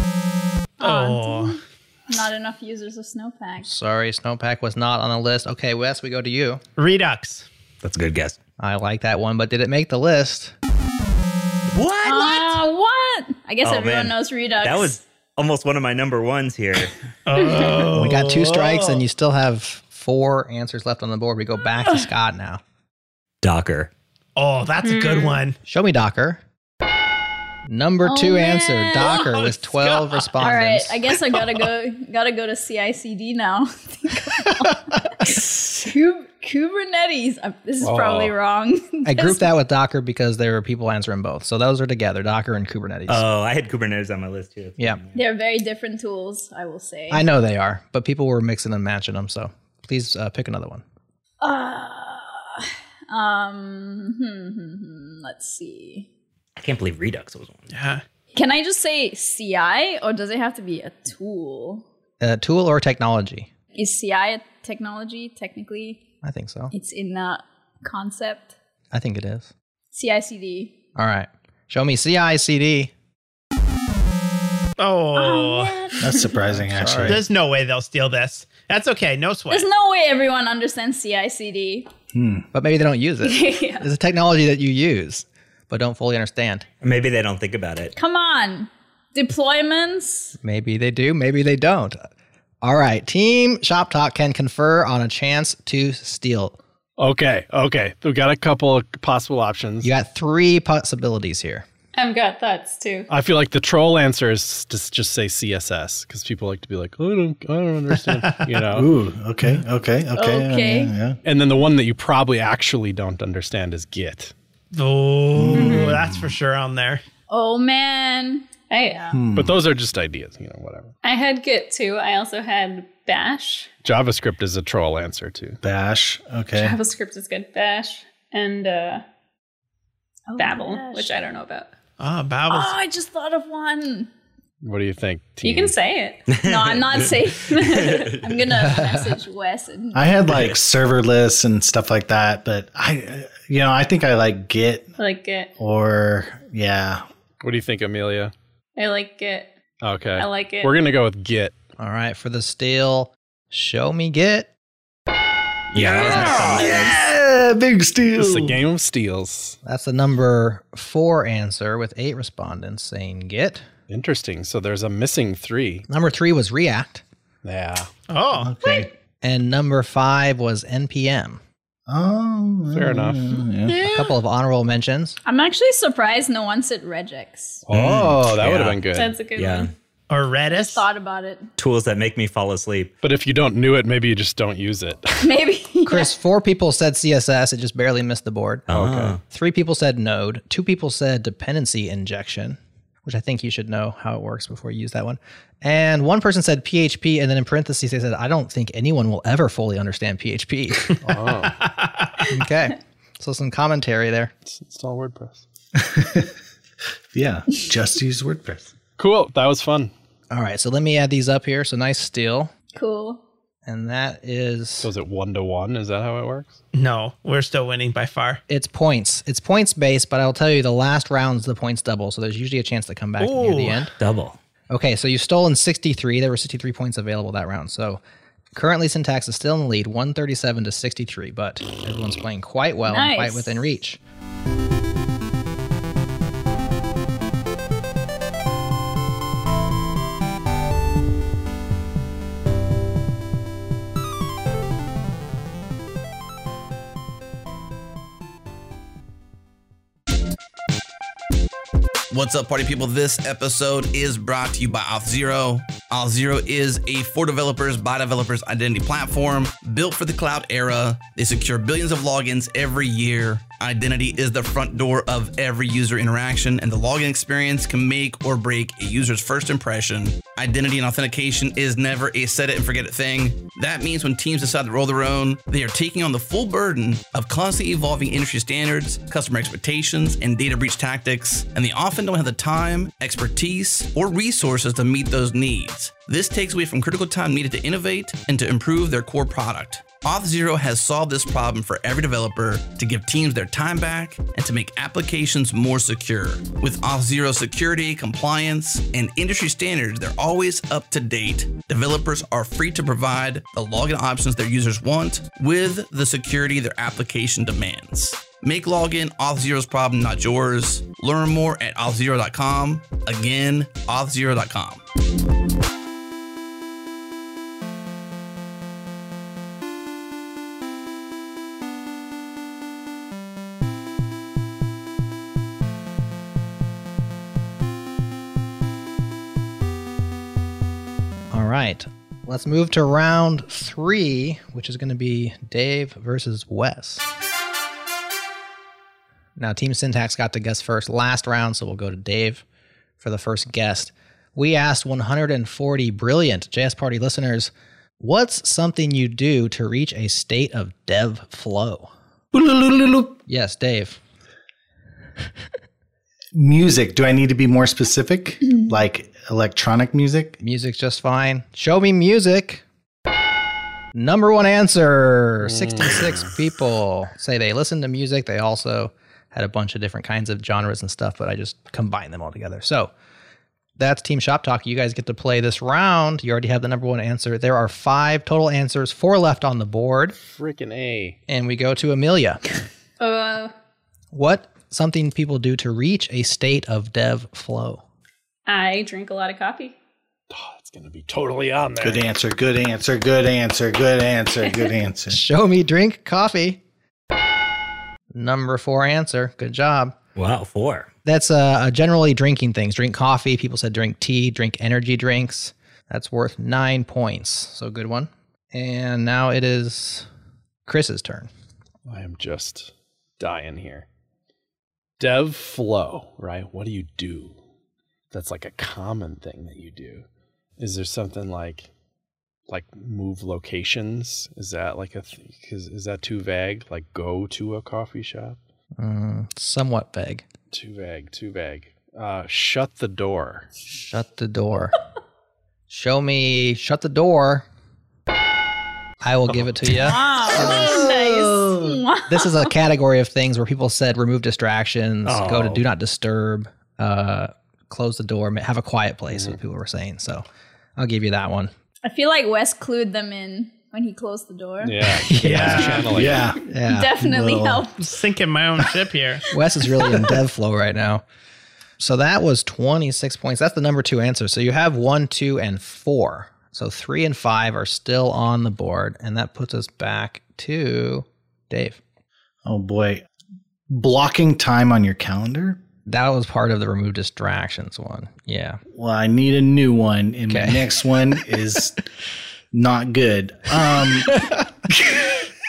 Oh, Not enough users of Snowpack. Sorry, Snowpack was not on the list. Okay, Wes, we go to you. Redux. That's a good guess. I like that one, but did it make the list? What? Ah, what? I guess Oh, everyone man. knows Redux. That was almost one of my number ones here. Oh, We got two strikes, and you still have four answers left on the board. We go back to Scott now. Docker. Oh, that's a good one. Show me Docker. Number Oh, two answer man. Docker Oh, with 12 Scott. All right, respondents. I guess I gotta go. Gotta go to CICD now. Kub- Kubernetes. Uh, this is probably wrong. I grouped that with Docker because there were people answering both. So those are together, Docker and Kubernetes. Oh, I had Kubernetes on my list too. yeah. They're very different tools, I will say. I know they are, but people were mixing and matching them. So please uh, pick another one. Uh, um, hmm, hmm, hmm, let's see. I can't believe Redux was one. Yeah. Can I just say CI, or does it have to be a tool? Uh, tool or technology? Is CI a technology? Technically, I think so. it's in that concept. I think it is. CICD. All right. Show me CI CD. Oh, man. That's surprising, actually. there's no way they'll steal this. That's okay. No sweat. There's no way everyone understands CICD. But maybe they don't use it. Yeah. It's a technology that you use, but don't fully understand. Maybe they don't think about it. Come on. Deployments. Maybe they do, maybe they don't. All right, Team Shop Talk can confer on a chance to steal. Okay, okay. We got a couple of possible options. You got three possibilities here. I've got thoughts too. I feel like the troll answer is just just say CSS because people like to be like, oh, I don't, I don't understand, you know. Ooh, okay, okay, okay. Okay. Yeah, yeah. And then the one that you probably actually don't understand is Git. Oh, that's for sure on there. Oh man. I But those are just ideas, you know, whatever. I had Git too. I also had Bash. JavaScript is a troll answer too. Bash. Okay. JavaScript is good. Bash and uh, Babel, which I don't know about. Oh, Oh, Babel's. I just thought of one. What do you think? You Team? can say it. No, I'm not safe. I'm gonna message Wes and I had like serverless and stuff like that, but I, you know, I think I like Git like Git. or yeah. What do you think, Amelia? I like Git. Okay, I like it. We're gonna go with Git. All right, for the steal, show me Git. Yeah, that was not fun. Yeah, big steal. It's a game of steals. That's the number four answer with eight respondents saying Git. Interesting. So there's a missing three. Number three was React, Yeah. oh, Okay. and number five was NPM. Oh, Fair enough. yeah. A couple of honorable mentions. I'm actually surprised no one said regex. Oh, that would have been good. That's a good Yeah. one. or Redis. Thought about it. Tools that make me fall asleep. but if you don't knew it, maybe you just don't use it. Maybe Chris, four people said CSS. It just barely missed the board. okay. Three people said Node. Two people said dependency injection, which I think you should know how it works before you use that one. And one person said PHP, and then in parentheses they said, "I don't think anyone will ever fully understand PHP." okay, so some commentary there. Install WordPress. Yeah. Just use WordPress. Cool. That was fun. All right, so let me add these up here. So nice steal, cool. and that is So is it one to one? Is that how it works? No, we're still winning by far. it's points. It's points based, but I'll tell you the last round's the points double, so there's usually a chance to come back near the Ooh. end. Double. Okay, so you've stolen 63. There were 63 points available that round. So currently, Syntax is still in the lead, 137 to 63, but everyone's playing quite well and quite Nice. within reach. What's up, party people? This episode is brought to you by Auth0. Auth0 is a for developers by developers identity platform built for the cloud era. They secure billions of logins every year. Identity is the front door of every user interaction, and the login experience can make or break a user's first impression. Identity and authentication is never a set it and forget it thing. That means when teams decide to roll their own, they are taking on the full burden of constantly evolving industry standards, customer expectations, and data breach tactics, and they often don't have the time, expertise, or resources to meet those needs. This takes away from critical time needed to innovate and to improve their core product. Auth0 has solved this problem for every developer to give teams their time back and to make applications more secure. With Auth0 security, compliance, and industry standards, they're always up to date. Developers are free to provide the login options their users want with the security their application demands. Make login Auth0's problem, not yours. Learn more at auth0.com. Again, auth0.com. All right, let's move to round three, which is going to be Dave versus Wes. Now, Team Syntax got to guess first last round, so we'll go to Dave for the first guest. We asked 140 brilliant JS Party listeners, what's something you do to reach a state of dev flow? Yes, Dave. Music. Do I need to be more specific? like electronic music? Music's just fine. Show me music. Number one answer 66 people say they listen to music. They also had a bunch of different kinds of genres and stuff, but I just combined them all together. So, That's Team Shop Talk. You guys get to play this round. You already have the number one answer. There are five total answers, four left on the board. Freaking A. And we go to Amelia. Uh, What something people do to reach a state of dev flow? I drink a lot of coffee. Oh, it's going to be totally on there. Good answer. Good answer. Good answer. Good answer. Good answer. Show me drink coffee. Number four answer. Good job. Wow, four. That's uh, generally drinking things. Drink coffee. People said drink tea, drink energy drinks. That's worth nine points. So good one. And now it is Chris's turn. I am just dying here. Dev flow, right? What do you do? That's like a common thing that you do. Is there something like like move locations? Is that like a th- is, is that too vague? Like go to a coffee shop? Mm, somewhat vague. Too vague, too vague. Uh shut the door. Shut the door. Show me shut the door. I will give it to you. nice. This is a category of things where people said remove distractions, go to Oh. do not disturb, uh, close the door, ma- have a quiet place, what people were saying. So I'll give you that one. I feel like Wes clued them in when he closed the door. Yeah. yeah. Channeling. Oh, Yeah. Yeah. Definitely Well. helped. I'm sinking my own ship here. Wes is really in dev flow right now. So that was 26 points. That's the number two answer. So you have one, two, and four. So three and five are still on the board. And that puts us back to Dave. Oh boy. Blocking time on your calendar? That was part of the remove distractions one. Yeah. Well, I need a new one, and my Okay. next one is not good. Um,